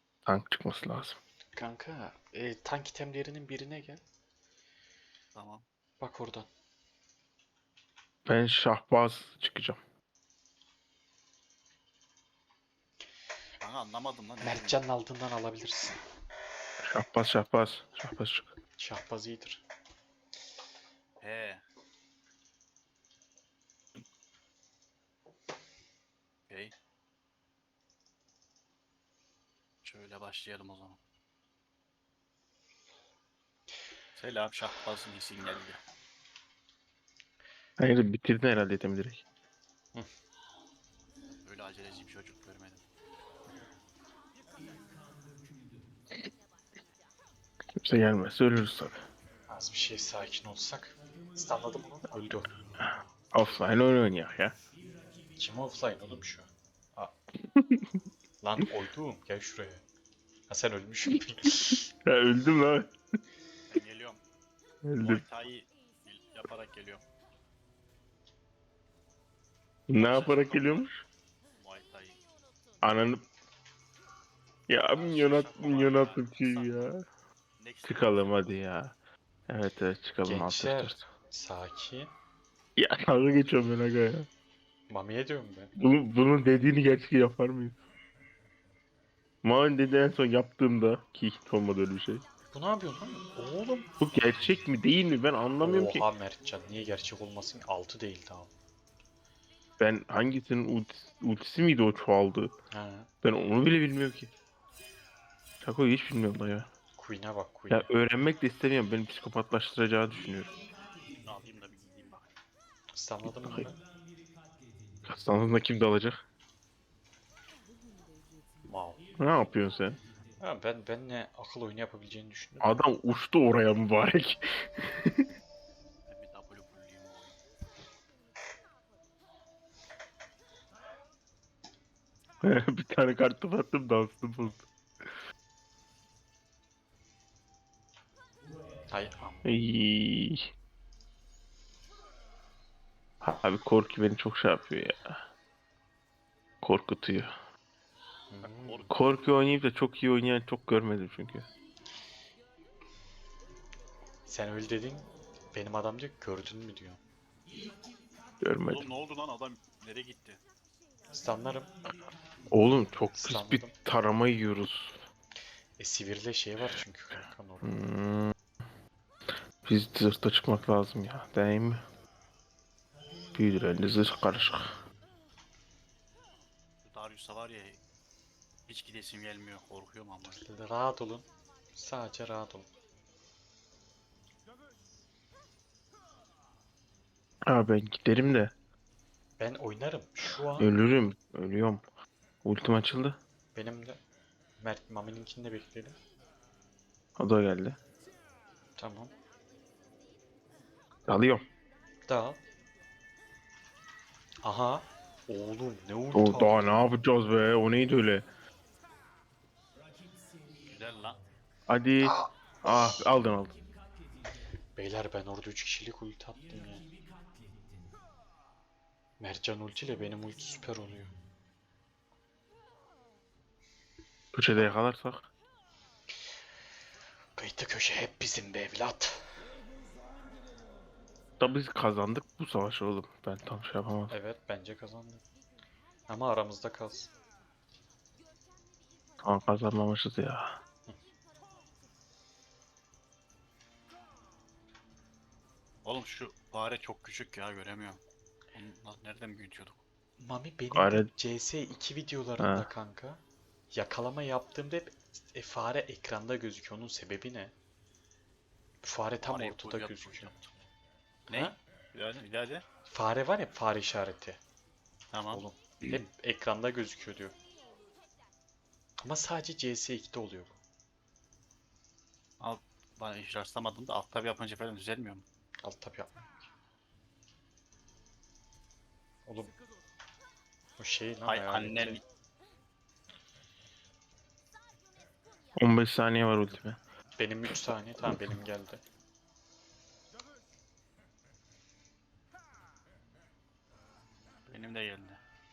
Tank çıkması lazım. Kanka e, tank itemlerinin birine gel. Tamam. Bak oradan. Ben şahbaz çıkacağım. Kanka anlamadım lan. Mertcan'ın altından alabilirsin. Şahbaz şahbaz. Şahbaz çık. Şahbaz iyidir. He. Şöyle başlayalım o zaman. Selam Şahbaz'ın isim geldi. Hayır bitirdin herhalde itemi direkt. Böyle aceleci bir çocuk görmedim. Kimse gelmezse ölürüz tabi. Az bir şey sakin olsak. Anladım mı? Öldü o. Offline oyun oynayak ya. Kim offline oğlum şu an? Aa. Lan oydum gel şuraya. Ha sen ölmüşsün. Ya öldüm lan. Ben geliyorum. Öldüm. Muay Thai yaparak geliyorum. Ne yaparak geliyormuş? Muay Thai. Ananı... Ya minyon at, minyon attım ki ya. Next Çıkalım hadi ya. Evet evet çıkalım alt Gençler. F4. Sakin. Ya dalga geçiyorum ben aga ya. Mamiye diyorum ben. Bunu, bunun dediğini gerçek yapar mıyız? Dedi en son yaptığımda ki hiç olmadı öyle bir şey. Bu ne yapıyorsun lan? Oğlum. Bu gerçek mi değil mi ben anlamıyorum ki. Oha Mertcan niye gerçek olmasın? 6 değil tamam. Ben hangisinin ultisi, ultisi miydi o çoğaldı? Ha. Ben onu bile bilmiyorum ki. Çako'yu hiç bilmiyorum da ya. Queen'e bak Queen'e. Ya öğrenmek de istemiyorum. Beni psikopatlaştıracağı düşünüyorum. ne yapayım da bir gideyim bak. Anladın mı? ben? Hastanızda kim dalacak? Ne yapıyorsun sen? Ha, ben ben ne akıl oyunu yapabileceğini düşündüm. Adam uçtu oraya mübarek. Bir tane kartı attım dansını bozdu. Hayır. Ay. Abi korku beni çok şey yapıyor ya. Korkutuyor. Korku oynayıp da çok iyi oynayan çok görmedim çünkü. Sen öyle dedin. Benim adam diyor gördün mü diyor. Görmedim. Oğlum ne oldu lan adam nereye gitti? Stanlarım. Oğlum çok pis bir Sandım. tarama yiyoruz. E sivirle şey var çünkü kanka normal. Hmm. Biz zırhta çıkmak lazım ya. Değil mi? Büyüdür elinde zırh karışık. Şu Darius'a var ya hiç gidesim gelmiyor korkuyorum ama. Rahat olun. Sadece rahat olun. Ha ben giderim de Ben oynarım. Şu an ölürüm. Ölüyorum. Ultim açıldı. benim de Mert Mami'ninkini de bekleyelim. O da geldi. Tamam. Alıyorum. Daha. Aha. Oğlum ne O ulti daha ne yapacağız be? O neydi öyle? Hadi. Ah aldın aldın. Beyler ben orada 3 kişilik ulti attım ya. Mertcan ultiyle benim ulti süper oluyor. Köşede yakalarsak. Kayıtlı köşe hep bizim be evlat. Da biz kazandık bu savaşı oğlum. Ben tam şey yapamadım. Evet bence kazandı. Ama aramızda kalsın. Tamam kazanmamışız ya. Oğlum şu fare çok küçük ya göremiyorum. Onu nereden büyütüyorduk? Mami benim Fare- de CS2 videolarında Ha. kanka yakalama yaptığımda hep e, fare ekranda gözüküyor. Onun sebebi ne? Fare tam Fareyi ortada yap- gözüküyor. Ne? Ha? İleride, ileride. Fare var ya fare işareti. Tamam. Oğlum hep ekranda gözüküyor diyor. Ama sadece CS2'de oluyor bu. Al, bana hiç rastlamadım da alt tab yapınca falan düzelmiyor mu? Alt tab yapma. Oğlum. Bu şey lan Ay hayaletli. annen 15 saniye var ultime. Benim 3 saniye tamam benim geldi. benim de geldi.